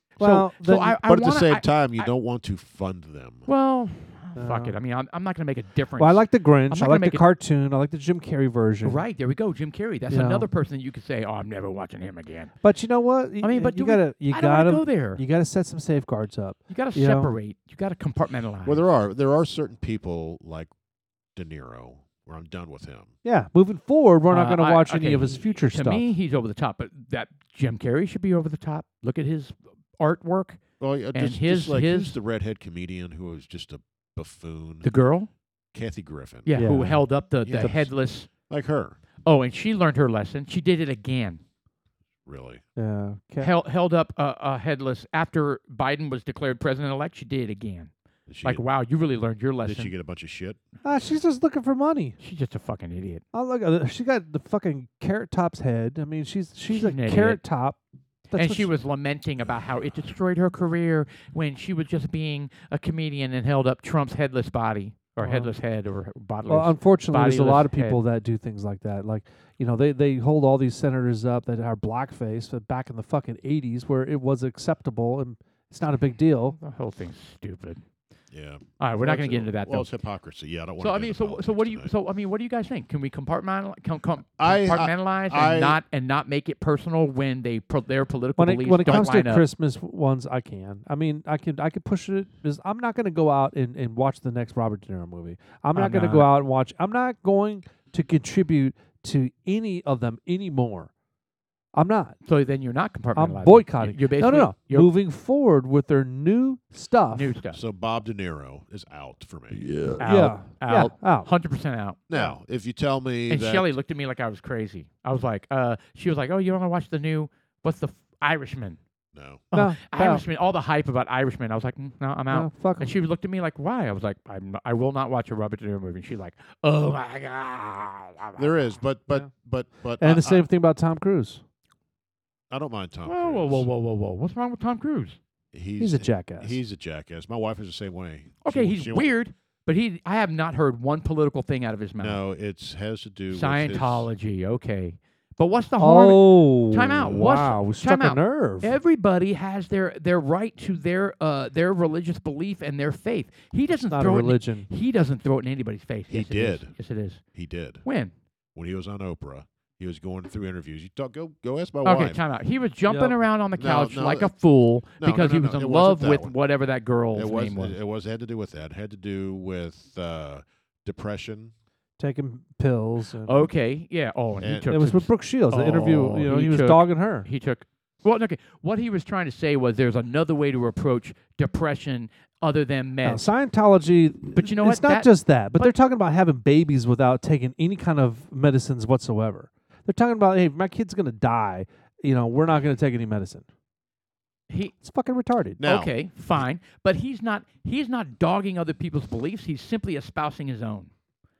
Well, so, then- so I, I but at wanna, the same I- time, you I- don't want to fund them. well fuck Uh, it i mean i'm, I'm not going to make a difference Well, I like the Grinch. not I gonna like the make it- cartoon. I like the Jim Carrey version. right there we go jim carrey that's Yeah. another person that you could say oh i'm never watching him again But you know what? I mean, but you do we- gotta, you i don't gotta, want to go there you gotta set some safeguards up. you got to you know. separate you got to compartmentalize Well, there are there are certain people like De Niro where I'm done with him. Yeah, moving forward, we're not Uh, going to I- watch any okay, of his he- future to stuff. me, he's over the top, but that Jim Carrey should be over the top. Look at his artwork. Well, yeah, just, And just his- like his- who's the redhead comedian who was just a buffoon? The girl, Kathy Griffin. yeah, who Yeah. held up the, Yeah. the headless. like her. Oh, and she learned her lesson. She did it again. Really, yeah, okay. Held, held up a, a headless after Biden was declared president elect. She did it again. did she, Like, get, wow, you really learned your lesson. did she get a bunch of shit? Ah, she's just looking for money. She's just a fucking idiot. Oh, look, uh, she got the fucking carrot top's head. I mean, she's she's, She's a an idiot. carrot top. That's and what she was lamenting about how it destroyed her career when she was just being a comedian and held up Trump's headless body or Wow. headless head or bodiless. Uh-huh. Well, unfortunately, there's a bodiless lot of head. people that do things like that. Like, you know, they, they hold all these senators up that are blackface, but back in the fucking 80s where it was acceptable and it's not a big deal. the whole thing's stupid. All Yeah. right, we're Well, not going it's- to get into that Well, though. it's hypocrisy. Yeah, I don't want. So to I mean, so so what do you so I mean, what do you guys think? Can we compartmentalize, com, com, I- I- compartmentalize I- and not and not make it personal when they pro, their political When it, beliefs when it don't comes line to up? Christmas ones, I can. I mean, I can I can push it. Because I'm not going to go out and, and watch the next Robert De Niro movie. I'm not I'm going to not. go out and watch. I'm not going to contribute to any of them anymore. I'm not. so then you're not compartmentalizing. I'm boycotting. no, You're basically no, no. You're Moving forward with their new stuff. new stuff. So Bob De Niro is out for me. Yeah. yeah, out, out, yeah, out. hundred percent out. Now, if you tell me And that Shelly looked at me like I was crazy. I was like, uh, she was like, oh, you want to watch the new what's the f- Irishman? no, Oh, No, no. Irishman. All the hype about Irishman. I was like, "Mm, no, I'm out. No, fuck 'em. And she looked at me like, "Why?" I was like, I'm, "I will not watch a Robert De Niro movie." And she's like, "Oh my god!" there is, but but Yeah. but but And I, Uh, the same thing about Tom Cruise. I, I don't mind Tom. Whoa, whoa, whoa, Cruise. whoa, whoa, whoa! What's wrong with Tom Cruise? He's, He's a jackass. He's a jackass. My wife is the same way. Okay, She- he's she- weird, but he—I have not heard one political thing out of his mouth. No, it's has to do With Scientology, okay, but what's the harm? oh, Time out. What's- Wow, we time struck a out. nerve. Everybody has their their right to their uh their religious belief and their faith. He doesn't not a throw it in- religion. he doesn't throw it in anybody's face. He Yes, it is. did. Yes, it is. his, he did When? when he was on Oprah. He was going through interviews. You talk, go go ask my Okay, wife. time out. He was Yep. jumping around on the No, couch no, like a it- fool no, because no, he no, was no, it in wasn't love that with one. whatever that girl's it was, name was. It, it was had to do with that. It had to do with uh, depression. Taking pills. And okay, yeah. Oh, and he And- took it was some with Brooke Shields. the interview. Oh, You know, he he, was took- dogging her. he took well okay what he was trying to say was there's another way to approach depression other than Now, meds Scientology. But you know It's what? not That- just that, but, but- they're talking about having babies without taking any kind of medicines whatsoever. They're talking about, hey, my kid's gonna die. You know, we're not gonna take any medicine. he It's fucking retarded. Now, okay fine but he's not he's not dogging other people's beliefs he's simply espousing his own